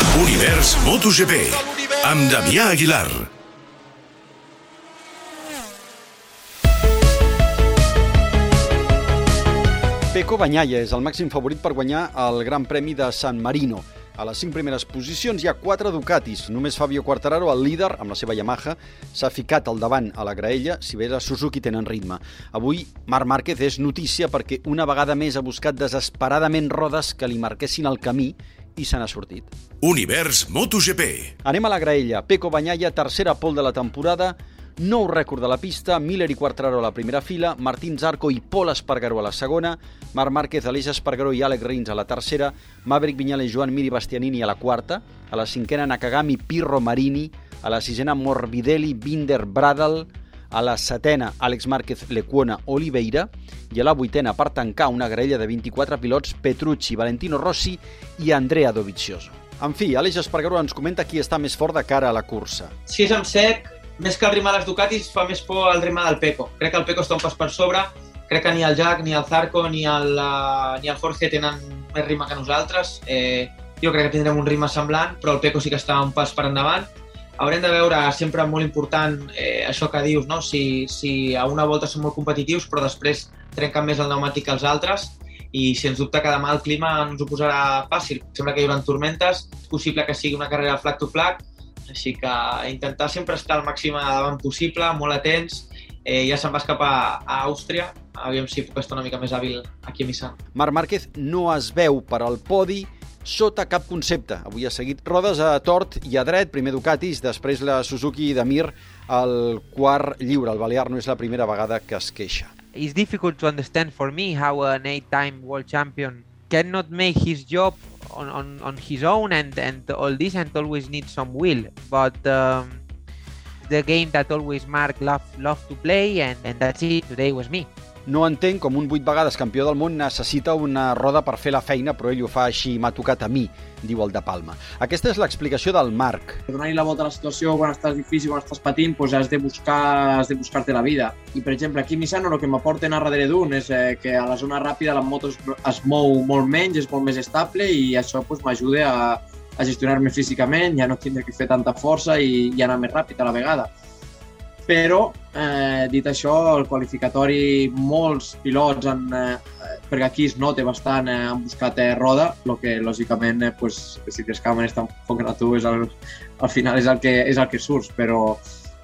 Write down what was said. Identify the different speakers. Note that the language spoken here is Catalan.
Speaker 1: Univers MotoGP. Amb Damià Aguilar.
Speaker 2: Peco Banyaya és el màxim favorit per guanyar el Gran Premi de San Marino. A les cinc primeres posicions hi ha quatre Ducatis. Només Fabio Quartararo, el líder, amb la seva Yamaha, s'ha ficat al davant a la graella, si bé la Suzuki tenen ritme. Avui, Marc Márquez és notícia perquè una vegada més ha buscat desesperadament rodes que li marquessin el camí i se n'ha sortit.
Speaker 1: Univers MotoGP.
Speaker 2: Anem a la graella. Peco Banyaya, tercera pol de la temporada, nou rècord de la pista, Miller i Quartararo a la primera fila, Martín Zarco i Pol Espargaró a la segona, Marc Márquez, Aleix Espargaró i Àlex Rins a la tercera, Maverick Viñales, Joan Miri Bastianini a la quarta, a la cinquena Nakagami, Pirro Marini, a la sisena Morbidelli, Binder, Bradal, a la setena Àlex Márquez, Lecuona, Oliveira i a la vuitena per tancar una graella de 24 pilots Petrucci, Valentino Rossi i Andrea Dovizioso. En fi, Àlex Espargaró ens comenta qui està més fort de cara a la cursa.
Speaker 3: Si és en sec, més que el ritme dels Ducatis, fa més por el ritme del Peco. Crec que el Peco està un pas per sobre, crec que ni el Jack, ni el Zarco, ni el, uh, ni el Jorge tenen més ritme que nosaltres. Eh, jo crec que tindrem un ritme semblant, però el Peco sí que està un pas per endavant. Haurem de veure, sempre molt important, eh, això que dius, no? si, si a una volta són molt competitius, però després trenquen més el pneumàtic que els altres, i sens dubte que demà el clima ens ho posarà fàcil. Sembla que hi haurà tormentes, és possible que sigui una carrera flag to flag, així que intentar sempre estar al màxim davant possible, molt atents. Eh, ja se'n va escapar a Àustria, aviam si puc estar una mica més hàbil aquí a Nissan.
Speaker 2: Marc Márquez no es veu per al podi sota cap concepte. Avui ha seguit rodes a tort i a dret, primer Ducatis, després la Suzuki de Mir al quart lliure. El Balear no és la primera vegada que es queixa.
Speaker 4: It's difficult to understand for me how an eight-time world champion cannot make his job on, on, on his own and, and all this and always need some will. But um, the game that always Mark loved, loved to play and, and that's it. Today was me.
Speaker 2: No entenc com un vuit vegades campió del món necessita una roda per fer la feina, però ell ho fa així, m'ha tocat a mi, diu el de Palma. Aquesta és l'explicació del Marc.
Speaker 5: Donar-hi la volta a la situació quan estàs difícil, quan estàs patint, doncs has de buscar has de buscar-te la vida. I, per exemple, aquí a Nissan el que m'aporten a darrere d'un és eh, que a la zona ràpida la moto es, es mou molt menys, és molt més estable i això doncs, m'ajuda a, a gestionar-me físicament, ja no tindre que fer tanta força i, i anar més ràpid a la vegada però eh, dit això, el qualificatori molts pilots han, eh, perquè aquí es nota bastant, eh, han buscat eh, roda, el que lògicament eh, pues, si les càmeres t'enfoquen a tu és el, al final és el que, és el que surts, però,